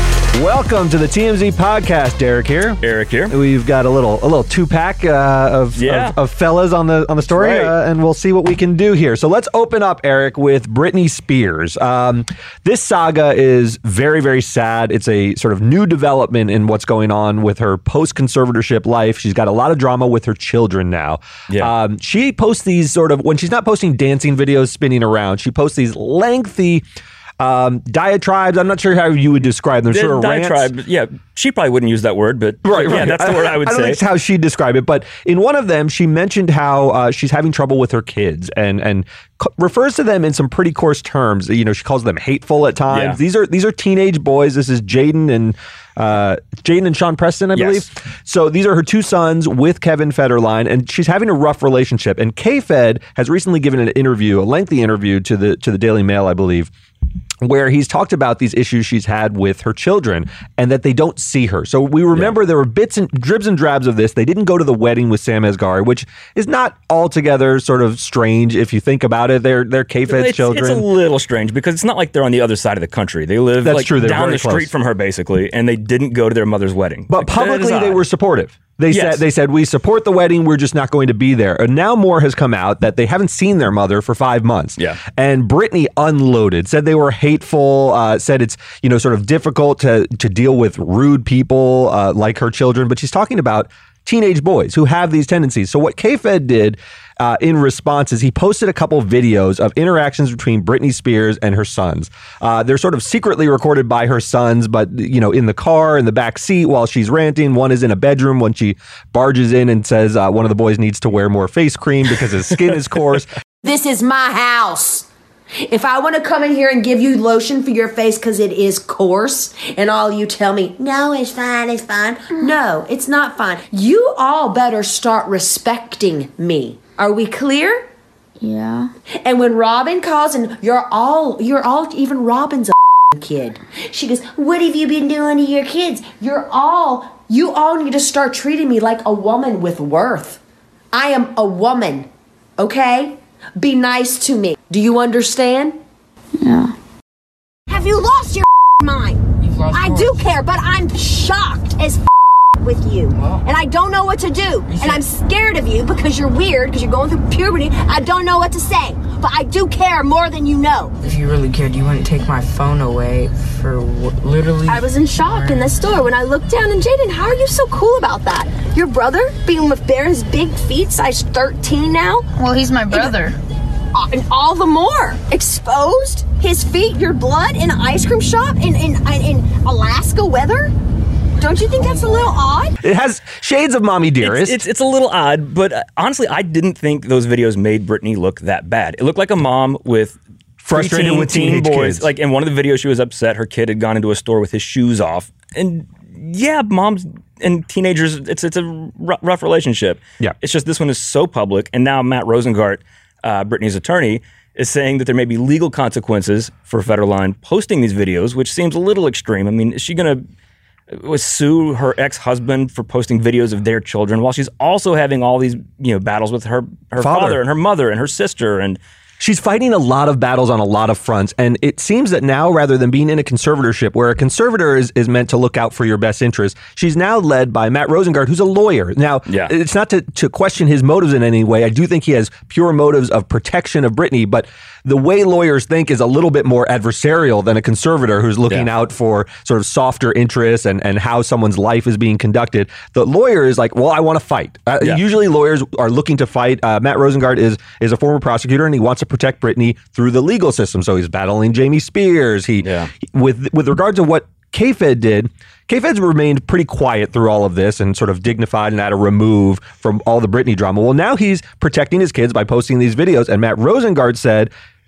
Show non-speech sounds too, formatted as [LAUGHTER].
Welcome to the TMZ podcast. Derek here. Eric here. We've got a little a little two pack uh, of, Yeah. of of fellas on the on the story, Right. uh, and we'll see what we can do here. So let's open up, Eric, with Britney Spears. Um, this saga is very very sad. It's a sort of new development in what's going on with her post conservatorship life. She's got a lot of drama with her children now. Yeah. Um, she posts these sort of when she's not posting dancing videos spinning around. She posts these lengthy. Um, diatribes. I'm not sure how you would describe them. Sort of rants. Yeah, she probably wouldn't use that word, but Right, yeah, that's the word I would I don't say. think it's how she'd describe it, but in one of them, she mentioned how uh, she's having trouble with her kids and and c- refers to them in some pretty coarse terms. You know, she calls them hateful at times. Yeah. These are these are teenage boys. This is Jayden and uh, Jayden and Sean Preston, I Yes. believe. So these are her two sons with Kevin Federline, and she's having a rough relationship. And K Fed has recently given an interview, a lengthy interview to the to the Daily Mail, I believe where he's talked about these issues she's had with her children and that they don't see her. So we remember there were bits and dribs and drabs of this. They didn't go to the wedding with Sam Asghari, which is not altogether sort of strange if you think about it. They're they're K-Fed's it's, children. it's a little strange because it's not like they're on the other side of the country. They live That's like true, they're down the street from her, basically, and they didn't go to their mother's wedding. But Like, publicly, they were supportive. They Yes. said they said we support the wedding. We're just not going to be there. And now more has come out that they haven't seen their mother for five months. Yeah. And Britney unloaded, said they were hateful. Uh, said it's you know sort of difficult to to deal with rude people uh, like her children. But she's talking about teenage boys who have these tendencies. So what K-Fed did uh, in response is he posted a couple videos of interactions between Britney Spears and her sons. Uh, they're sort of secretly recorded by her sons, but you know, in the car, in the back seat while she's ranting. One is in a bedroom when she barges in and says uh, one of the boys needs to wear more face cream because his skin is coarse. [LAUGHS] This is my house. If I want to come in here and give you lotion for your face because it is coarse, and all you tell me, no, it's fine, it's fine. No, it's not fine. You all better start respecting me. Are we clear? Yeah. And when Robin calls, and you're all, you're all, even Robin's a [LAUGHS] kid. She goes, What have you been doing to your kids? You're all, you all need to start treating me like a woman with worth. I am a woman, okay? Be nice to me. Do you understand? Yeah. Have you lost your [LAUGHS] mind? I do care, but I'm shocked as with you. And I don't know what to do. And I'm scared of you because you're weird, because you're going through puberty. I don't know what to say. But I do care more than you know. If you really cared, you wouldn't take my phone away for wh- literally. I was in shock in the store when I looked down and Jayden, how are you so cool about that? Your brother being with Baron's big feet, size 13 now? Well, he's my brother. Uh, and all the more exposed his feet your blood in an ice cream shop in, in, in alaska weather don't you think that's a little odd It has shades of mommy dearest. It's, it's it's a little odd, but uh, honestly, I didn't think those videos made Britney look that bad. It looked like a mom with Frustrated preteen with teen boys. kids. Like in one of the videos, she was upset her kid had gone into a store with his shoes off, and yeah, moms and teenagers, it's it's a r- rough relationship. Yeah. it's just this one is so public, and now Matt Rosengart, uh, Britney's attorney. Is saying that there may be legal consequences for Federline posting these videos, which seems a little extreme. I mean, is she going to was sue her ex-husband for posting videos of their children while she's also having all these you know battles with her her Father. father, and her mother and her sister and She's fighting a lot of battles on a lot of fronts. And it seems that now, rather than being in a conservatorship where a conservator is, is meant to look out for your best interest, she's now led by Matt Rosengart, who's a lawyer. Now, Yeah. it's not to, to question his motives in any way. I do think he has pure motives of protection of Britney, but the way lawyers think is a little bit more adversarial than a conservator who's looking Yeah. out for sort of softer interests and, and how someone's life is being conducted. The lawyer is like, well, I want to fight. Uh, Yeah. Usually lawyers are looking to fight. Uh, Matt Rosengart is is a former prosecutor and he wants to protect Britney through the legal system. So he's battling Jamie Spears. He Yeah. with with regard to what K-Fed did, K-Fed's remained pretty quiet through all of this and sort of dignified and at a remove from all the Britney drama. Well, now he's protecting his kids by posting these videos. And Matt Rosengart said,